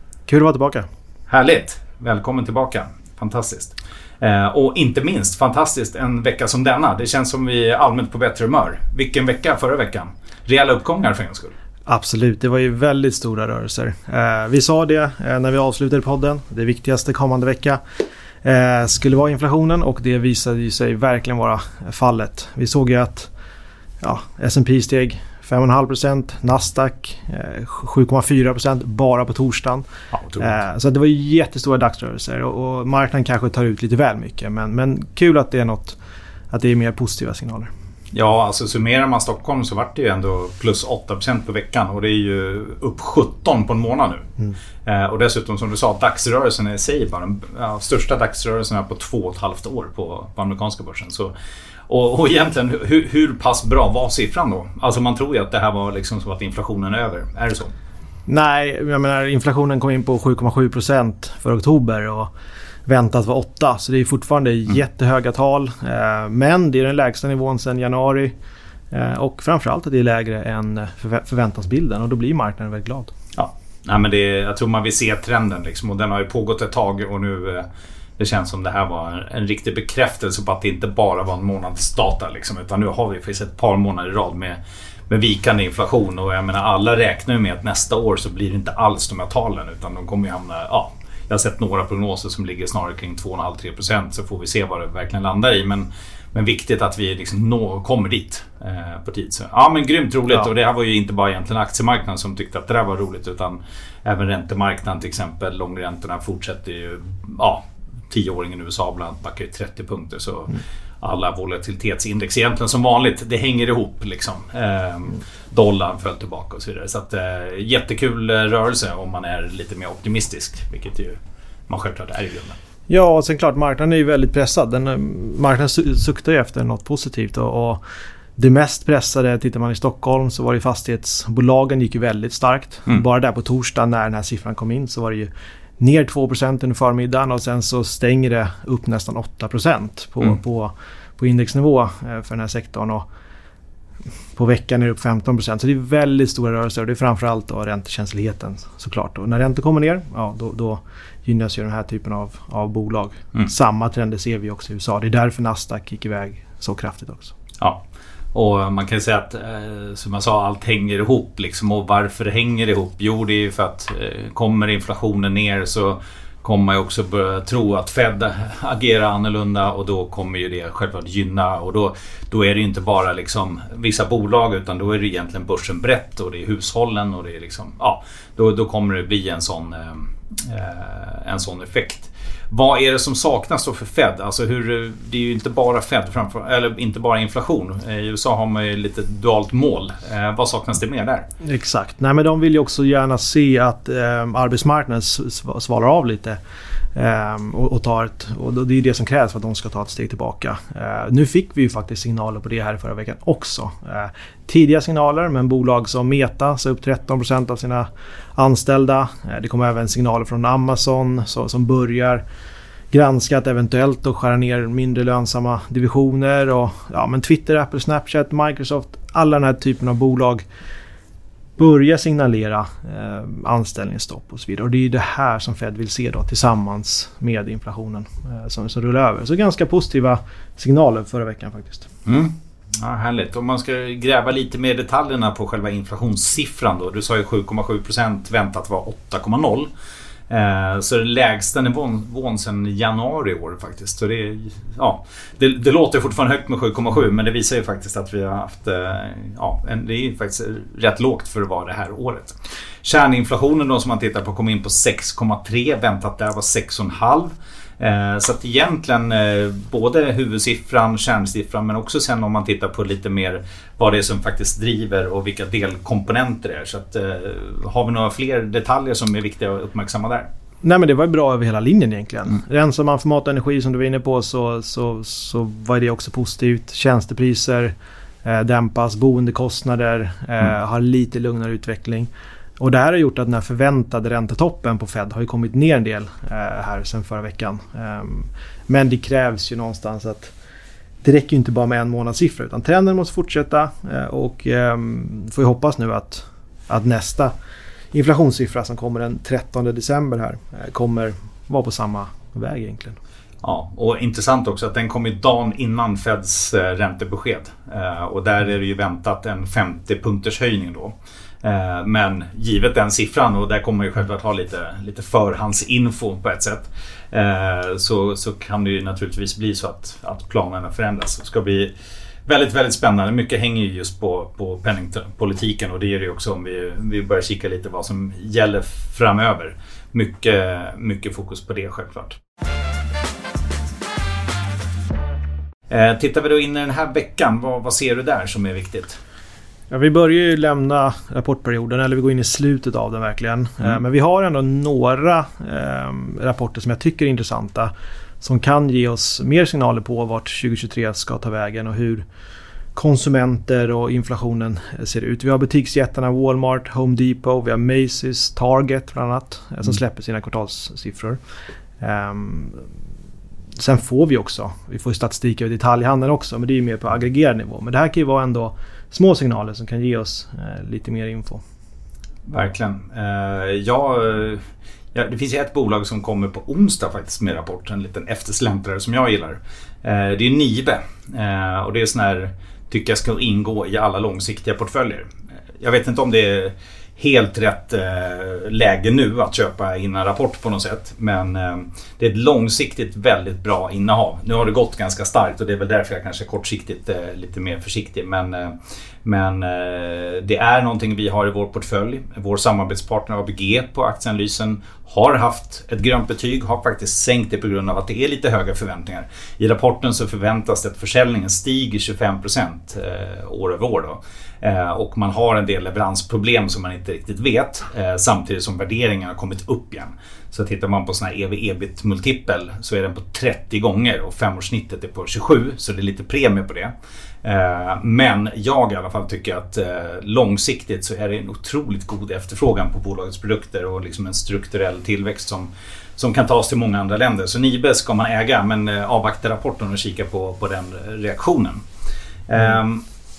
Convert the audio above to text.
Kul att vara tillbaka. Härligt! Välkommen tillbaka. Fantastiskt. Eh, och inte minst fantastiskt en vecka som denna. Det känns som vi är allmänt på bättre humör. Vilken vecka förra veckan. Rejäla uppgångar för en skull. Absolut, det var ju väldigt stora rörelser. Eh, vi sa det när vi avslutade podden. Det viktigaste kommande vecka eh, skulle vara inflationen och det visade ju sig verkligen vara fallet. Vi såg ju att ja, S&P steg 5,5%, Nasdaq eh, 7,4% bara på torsdagen. Ja, eh, så det var jättestora dagsrörelser och, och marknaden kanske tar ut lite väl mycket. Men, men kul att det är något, att det är mer positiva signaler. Ja, alltså summerar man Stockholm så vart det ju ändå plus 8% på veckan och det är ju upp 17 på en månad nu. Mm. Eh, och dessutom som du sa, dagsrörelsen i sig var den ja, största dagsrörelsen på två och ett halvt år på, på amerikanska börsen. Så, och, och egentligen, hur, hur pass bra var siffran då? Alltså man tror ju att det här var liksom som att inflationen är över. Är det så? Nej, jag menar inflationen kom in på 7,7% för oktober. Och väntat vara 8. Så det är fortfarande mm. jättehöga tal. Eh, men det är den lägsta nivån sedan januari. Eh, och framförallt att det är lägre än förväntansbilden och då blir marknaden väldigt glad. Ja, Nej, men det, jag tror man vill se trenden liksom, och den har ju pågått ett tag och nu eh, det känns som det här var en riktig bekräftelse på att det inte bara var en månads data. Liksom, utan nu har vi faktiskt ett par månader i rad med, med vikande inflation. Och jag menar alla räknar ju med att nästa år så blir det inte alls de här talen utan de kommer ju hamna ja, jag har sett några prognoser som ligger snarare kring 2,5-3% så får vi se vad det verkligen landar i. Men, men viktigt att vi liksom nå, kommer dit eh, på tid. Så, ja men grymt roligt ja. och det här var ju inte bara egentligen aktiemarknaden som tyckte att det där var roligt utan även räntemarknaden till exempel. Långräntorna fortsätter ju. Ja, tioåringen i USA bland annat backar ju 30 punkter. Så mm alla volatilitetsindex egentligen som vanligt. Det hänger ihop liksom. Eh, dollarn föll tillbaka och så vidare. Så att, eh, jättekul eh, rörelse om man är lite mer optimistisk. Vilket ju man självklart är i grunden. Ja, och sen klart marknaden är ju väldigt pressad. Den, eh, marknaden suktar ju efter något positivt. Och, och det mest pressade, tittar man i Stockholm så var det fastighetsbolagen gick ju väldigt starkt. Mm. Bara där på torsdag när den här siffran kom in så var det ju ner 2 under förmiddagen och sen så stänger det upp nästan 8 på, mm. på, på indexnivå eh, för den här sektorn. Och på veckan är det upp 15% Så det är väldigt stora rörelser och det är framförallt då räntekänsligheten såklart. Och när räntor kommer ner, ja, då, då gynnas ju den här typen av, av bolag. Mm. Samma trender ser vi också i USA. Det är därför Nasdaq gick iväg så kraftigt också. Ja, och man kan säga att, eh, som jag sa, allt hänger ihop. Liksom. Och varför det hänger ihop? Jo, det är ju för att eh, kommer inflationen ner så kommer man ju också börja tro att Fed agerar annorlunda och då kommer ju det självklart gynna. Och då, då är det ju inte bara liksom vissa bolag utan då är det egentligen börsen brett och det är hushållen och det är liksom... Ja, då, då kommer det bli en sån, eh, eh en sån effekt. Vad är det som saknas då för Fed? Alltså hur, eh, det är ju inte bara Fed, framför, eller inte bara inflation. Eh, I USA har man ju lite dualt mål. Eh, vad saknas det mer där? Exakt. Nej, men de vill ju också gärna se att eh, arbetsmarknaden svalar av lite. Ehm, och, och, tar ett, och det är det som krävs för att de ska ta ett steg tillbaka. Ehm, nu fick vi ju faktiskt signaler på det här förra veckan också. Ehm, tidiga signaler, men bolag som Meta sa upp 13% av sina anställda. Det kom även signaler från Amazon så, som börjar granska att eventuellt skära ner mindre lönsamma divisioner. Och, ja, men Twitter, Apple, Snapchat, Microsoft, alla den här typen av bolag börja signalera eh, anställningsstopp och så vidare. Och det är det här som Fed vill se då tillsammans med inflationen eh, som, som rullar över. Så ganska positiva signaler förra veckan faktiskt. Mm. Ja, härligt. Om man ska gräva lite mer detaljerna på själva inflationssiffran då. Du sa ju 7,7% väntat var 8,0. Eh, så det lägsta nivån sedan januari i år faktiskt. Så det, ja, det, det låter fortfarande högt med 7,7 men det visar ju faktiskt att vi har haft... Eh, ja, det är faktiskt rätt lågt för att vara det här året. Kärninflationen då som man tittar på kom in på 6,3. Väntat där var 6,5. Eh, så att egentligen eh, både huvudsiffran, kärnsiffran men också sen om man tittar på lite mer vad det är som faktiskt driver och vilka delkomponenter det är. Så att, eh, har vi några fler detaljer som är viktiga att uppmärksamma där? Nej men det var bra över hela linjen egentligen. Mm. Rensar man för mat och energi som du var inne på så, så, så var det också positivt. Tjänstepriser eh, dämpas, boendekostnader eh, mm. har lite lugnare utveckling. Och det här har gjort att den här förväntade räntetoppen på Fed har ju kommit ner en del eh, här sen förra veckan. Ehm, men det krävs ju någonstans att det räcker ju inte bara med en månadssiffra utan trenden måste fortsätta eh, och ehm, får ju hoppas nu att, att nästa inflationssiffra som kommer den 13 december här eh, kommer vara på samma väg egentligen. Ja, och intressant också att den kom ju dagen innan Feds eh, räntebesked. Eh, och där är det ju väntat en 50 punkters höjning då. Eh, men givet den siffran och där kommer man ju självklart ha lite, lite förhandsinfo på ett sätt. Eh, så, så kan det ju naturligtvis bli så att, att planerna förändras. Det ska bli väldigt, väldigt spännande. Mycket hänger ju just på, på penningpolitiken och det gör det också om vi, vi börjar kika lite vad som gäller framöver. Mycket, mycket fokus på det självklart. Eh, tittar vi då in i den här veckan, vad, vad ser du där som är viktigt? Ja, vi börjar ju lämna rapportperioden, eller vi går in i slutet av den verkligen. Mm. Eh, men vi har ändå några eh, rapporter som jag tycker är intressanta. Som kan ge oss mer signaler på vart 2023 ska ta vägen och hur konsumenter och inflationen ser ut. Vi har butiksjättarna Walmart, Home Depot, vi har Macy's, Target bland annat. Eh, som mm. släpper sina kvartalssiffror. Um, sen får vi också, vi får statistik över detaljhandeln också men det är ju mer på aggregerad nivå. Men det här kan ju vara ändå små signaler som kan ge oss eh, lite mer info. Verkligen. Eh, ja, eh, ja, det finns ju ett bolag som kommer på onsdag faktiskt med rapport. En liten eftersläntrare som jag gillar. Eh, det är Nibe. Eh, och det är sån här, tycker jag ska ingå i alla långsiktiga portföljer. Eh, jag vet inte om det är helt rätt eh, läge nu att köpa innan rapport på något sätt. Men eh, det är ett långsiktigt väldigt bra innehav. Nu har det gått ganska starkt och det är väl därför jag kanske kortsiktigt är eh, lite mer försiktig. Men, eh, men eh, det är någonting vi har i vår portfölj. Vår samarbetspartner ABG på aktieanalysen har haft ett grönt betyg, har faktiskt sänkt det på grund av att det är lite höga förväntningar. I rapporten så förväntas det att försäljningen stiger 25% eh, år över år. Då. Eh, och man har en del leveransproblem som man inte riktigt vet eh, samtidigt som värderingen har kommit upp igen. Så tittar man på sån här ev ebit multipel så är den på 30 gånger och femårssnittet är på 27 så det är lite premie på det. Eh, men jag i alla fall tycker att eh, långsiktigt så är det en otroligt god efterfrågan på bolagets produkter och liksom en strukturell tillväxt som, som kan tas till många andra länder. Så Nibe ska man äga men eh, avvakta rapporten och kika på, på den reaktionen. Mm